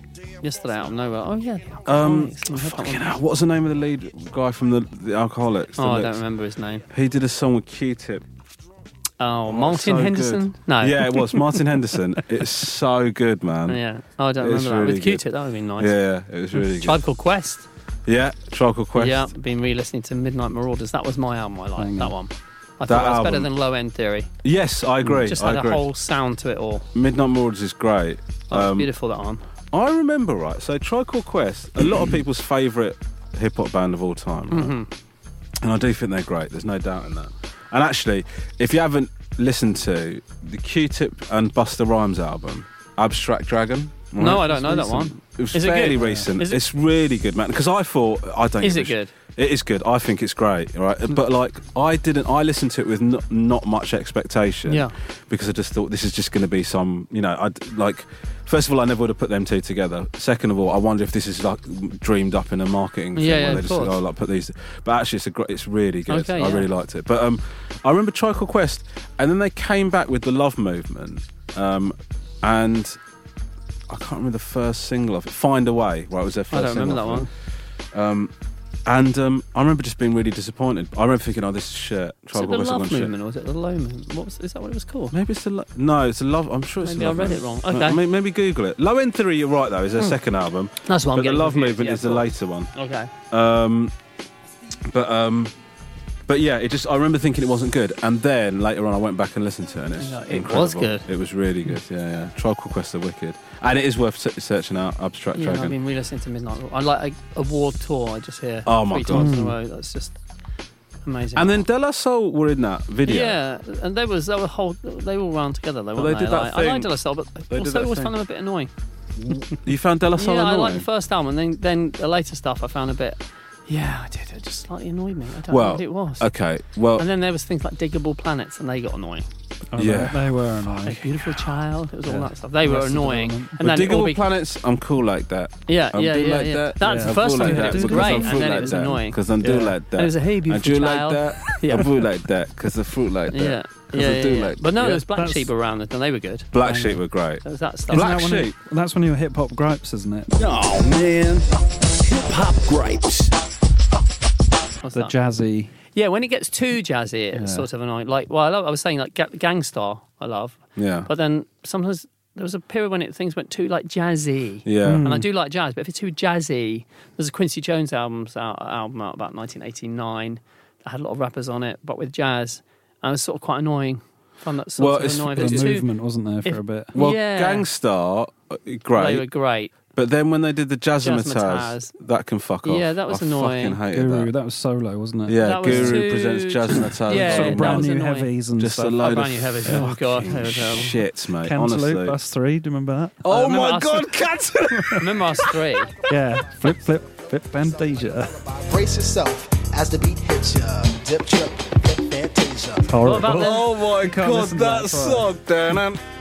yesterday out of nowhere. Oh yeah. the um, Alcoholics. I heard that fucking one. hell, what's the name of the lead guy from the, the Alcoholics? The Oh, I Licks? don't remember his name. He did a song with Q-Tip. Oh, so Martin Henderson. good. No. Yeah, it was Martin Henderson. It's so good, man. Yeah. Oh, I don't It's remember that. really With good. Q-Tip, that would be nice. Yeah, it was really good. Tribe Called Quest. Yeah, Charcoal Quest. Yeah, been re-listening to Midnight Marauders. That was my album I liked. That one. I That thought that was better album. than Low End Theory. Yes, I agree. Mm. Just I had agree. a whole sound to it all. Midnight Marauders is great. That was Um, beautiful. That one. I remember right. So Tricore Quest, a Mm. lot of people's favourite hip hop band of all time, right? Mm-hmm. and I do think they're great. There's no doubt in that. And actually, if you haven't listened to the Q-Tip and Buster Rhymes album, Abstract Dragon. No, I don't know that one. It was Is it fairly good? recent. Is it- it's really good, man. Because I thought I don't. Is give a it sh- It is good. I think it's great. Right, but like I didn't. I listened to it with not, not much expectation. Yeah. Because I just thought this is just going to be some. You know, I like. First of all, I never would have put them two together. Second of all, I wonder if this is like dreamed up in a marketing thing Yeah, where yeah, they of just said, course. oh, like put these. But actually, it's a great. It's really good. Okay, I yeah. really liked it. But um, I remember Tricycle Quest, and then they came back with the Love Movement, um, and I can't remember the first single of it. Find a Way, right? Was their first I don't remember single off that it. one. And um, I remember just being really disappointed. I remember thinking, "Oh, this is shit." Was it Tribal the West have gone Love shit. Movement or was it the Low Movement? What was, is that what it was called? Maybe it's the lo- no. It's a love. I'm sure it's the Maybe I love. read it Movement. wrong. Okay. No, Hmm. may- maybe Google it. Low End Theory. You're right though. Is their second album. That's what I'm But the getting Love confused, Movement yeah, is the cool. later one. Okay. Um, but um, but yeah, it just I remember thinking it wasn't good, and then later on I went back and listened to it, and it's Yeah, it incredible. was good. It was really good. Yeah, yeah. Trial Called Quest are wicked, and it is worth se- searching out Abstract Yeah, Dragon. I've been re-listening to Midnight. Oil. I like a, a war tour. I just hear. Oh my three God. Times in a row. That's just amazing. and then De La Soul were in that video. yeah, and they was they were whole they were all round together. They, Well, weren't they did they that Like, thing- I liked De La Soul, but did I that also always thing. found them a bit annoying. You found De La Soul yeah, I liked annoying? the first album, and then then the later stuff I found a bit. Yeah, I did. It just slightly annoyed me. I don't know well, what it was. okay. Well, And then there was things like Diggable Planets, and they got annoying. Oh, Yeah. They, they were annoying. Like Beautiful Child, it was all Yeah. that stuff. They were Arrested annoying. Development. And then Diggable Orbi- planets, I'm cool like that. Yeah, I'm yeah, do yeah, like yeah. that. That's Yeah, the I'm first cool time like I heard that it. It was because great, I'm and then it was annoying. Because I'm do Yeah. like that. And it was a hey, I beautiful do child. like that. Yeah. I do like that. Because I fruit like that. Yeah, 'Cause yeah, I yeah, do yeah. like but no, that. there was Black That's- Sheep around it, and they were good. Black sheep were great. There was that stuff. Isn't Black that one of- Sheep. that's one of your hip hop gripes, isn't it? Oh man, hip hop gripes. What's The that? jazzy. Yeah, when it gets too jazzy, it's Yeah. sort of annoying. Like, well, I, love, I was saying, like, ga- Gangstar, I love. Yeah. But then sometimes there was a period when it, things went too, like, jazzy. Yeah. Mm. Mm. And I do like jazz, but if it's too jazzy, there's a Quincy Jones albums out, album out about 1989 that had a lot of rappers on it, but with jazz. And it was sort of quite annoying. Found that sort Well, of it's- annoying. If There was but it's a too- movement, wasn't there, for if- a bit? Well, Yeah. Gangstar, uh, They were great. great. But then when they did the Jazzmatazz, Jazzmatazz. that can fuck off. Yeah, that was I annoying. fucking hated Guru, that. that was solo, wasn't it? Yeah, That was Guru too- presents Jazzmatazz. Yeah, Sort that of brand was new annoying. heavies and Just a stuff. load brand of new heavy. Oh, God, they were fucking terrible. shit, mate. Cantaloupe, honestly. us three. Do you remember that? Oh remember my us- God, Cantaloupe! Remember us three? yeah. Flip, flip, flip, bandasia. Brace yourself as the beat hits ya. Dip, trip, fantasia. Horrible. about them? Oh my can't god, listen to that that far. song! Dun-dun,